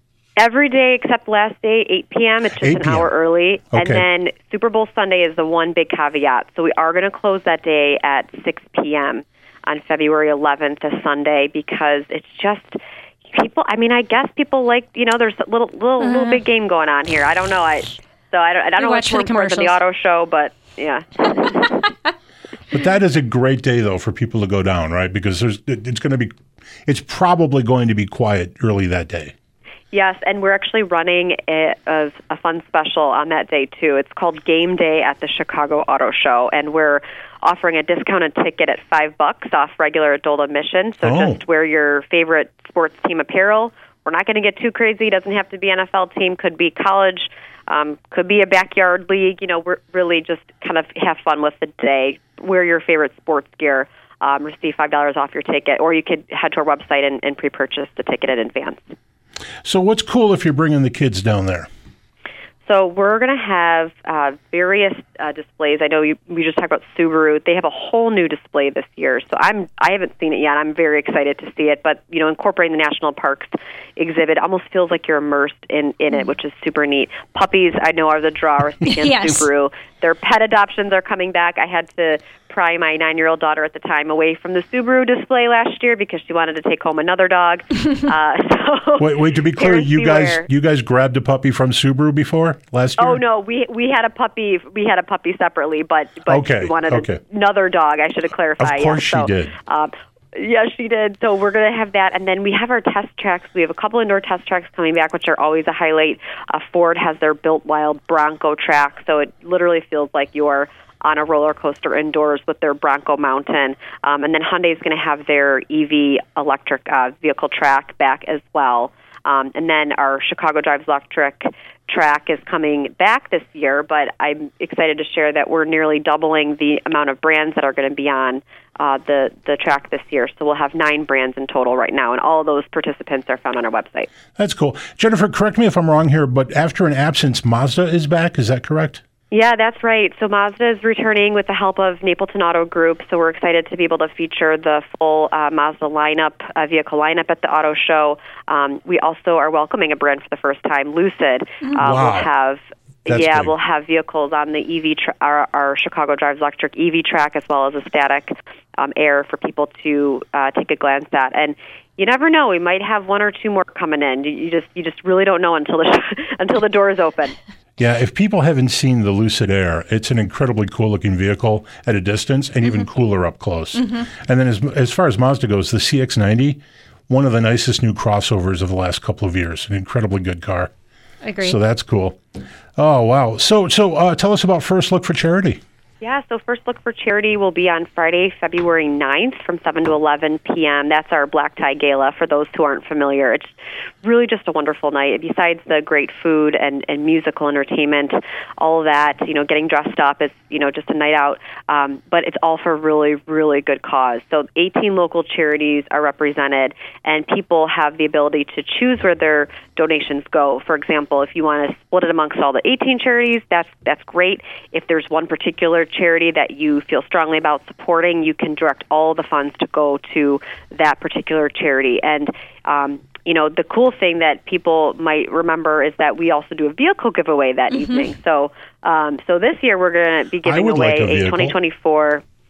Every day except last day, 8 p.m. It's just 8 an p.m.. hour early. And Okay. then Super Bowl Sunday is the one big caveat. So we are going to close that day at 6 p.m. on February 11th, a Sunday, because it's just people. I mean, I guess people like, you know, there's a little, little, little big game going on here. I don't know. I So I don't, I don't know Uh-huh. watch what's for more the important than the auto show, but yeah. But that is a great day, though, for people to go down, right? Because there's it- it's going to be, it's probably going to be quiet early that day. Yes, and we're actually running a, a, a fun special on that day too. It's called Game Day at the Chicago Auto Show, and we're offering a discounted ticket at five bucks off regular adult admission. So Oh. just wear your favorite sports team apparel. We're not going to get too crazy. It doesn't have to be NFL team. Could be college. Um, could be a backyard league. You know, we're really just kind of have fun with the day. Wear your favorite sports gear. Um, receive five dollars off your ticket, or you could head to our website and, and pre-purchase the ticket in advance. So what's cool if you're bringing the kids down there? So we're going to have uh, various uh, displays. I know you, we just talked about Subaru. They have a whole new display this year. So I'm I haven't seen it yet. I'm very excited to see it. But you know, incorporating the national parks exhibit almost feels like you're immersed in in it, which is super neat. Puppies, I know, are the draw. We're speaking of Yes. Subaru. Their pet adoptions are coming back. I had to pry my nine year old daughter at the time away from the Subaru display last year because she wanted to take home another dog. uh, so Wait, wait. To be clear, parents you guys, beware. you guys grabbed a puppy from Subaru before last year. Oh no, we we had a puppy. We had a puppy separately, but but Okay, she wanted okay. another dog. I should have clarified. Of course yeah, she so, did. Um, yes, she did. So we're gonna have that, and then we have our test tracks. We have a couple indoor test tracks coming back, which are always a highlight. Uh, Ford has their Built Wild Bronco track, so it literally feels like you're on a roller coaster indoors with their Bronco Mountain, um, and then Hyundai's going to have their EV electric uh, vehicle track back as well. Um, and then our Chicago Drives Electric track is coming back this year, but I'm excited to share that we're nearly doubling the amount of brands that are going to be on uh, the, the track this year. So we'll have nine brands in total right now, and all those participants are found on our website. That's cool. Jennifer, correct me if I'm wrong here, but after an absence, Mazda is back. Is that correct? Yeah, that's right. So Mazda is returning with the help of Napleton Auto Group. So we're excited to be able to feature the full uh, Mazda lineup, uh, vehicle lineup at the auto show. Um, we also are welcoming a brand for the first time, Lucid. Uh, Wow. We'll have. That's yeah, big. we'll have vehicles on the EV, tra- our, our Chicago Drives Electric EV track, as well as a static um, air for people to uh, take a glance at. And you never know; we might have one or two more coming in. You, you just, you just really don't know until the until the doors open. Yeah, if people haven't seen the Lucid Air, it's an incredibly cool looking vehicle at a distance and even cooler up close. And then, as, as far as Mazda goes, the CX90, one of the nicest new crossovers of the last couple of years, an incredibly good car. Agree. So that's cool. Oh, wow. So, so uh, tell us about First Look for Charity. Yeah, so First Look for Charity will be on Friday, February 9th from 7 to 11 p.m. That's our Black Tie Gala for those who aren't familiar. It's really just a wonderful night. Besides the great food and, and musical entertainment, all of that, you know, getting dressed up is, you know, just a night out. Um, but it's all for a really, really good cause. So 18 local charities are represented, and people have the ability to choose where their donations go. For example, if you want to split it amongst all the 18 charities, that's that's great. If there's one particular charity that you feel strongly about supporting, you can direct all the funds to go to that particular charity. And um, you know, the cool thing that people might remember is that we also do a vehicle giveaway that evening. So, um, so this year we're going to be giving Mm-hmm. would like away a vehicle. 2024.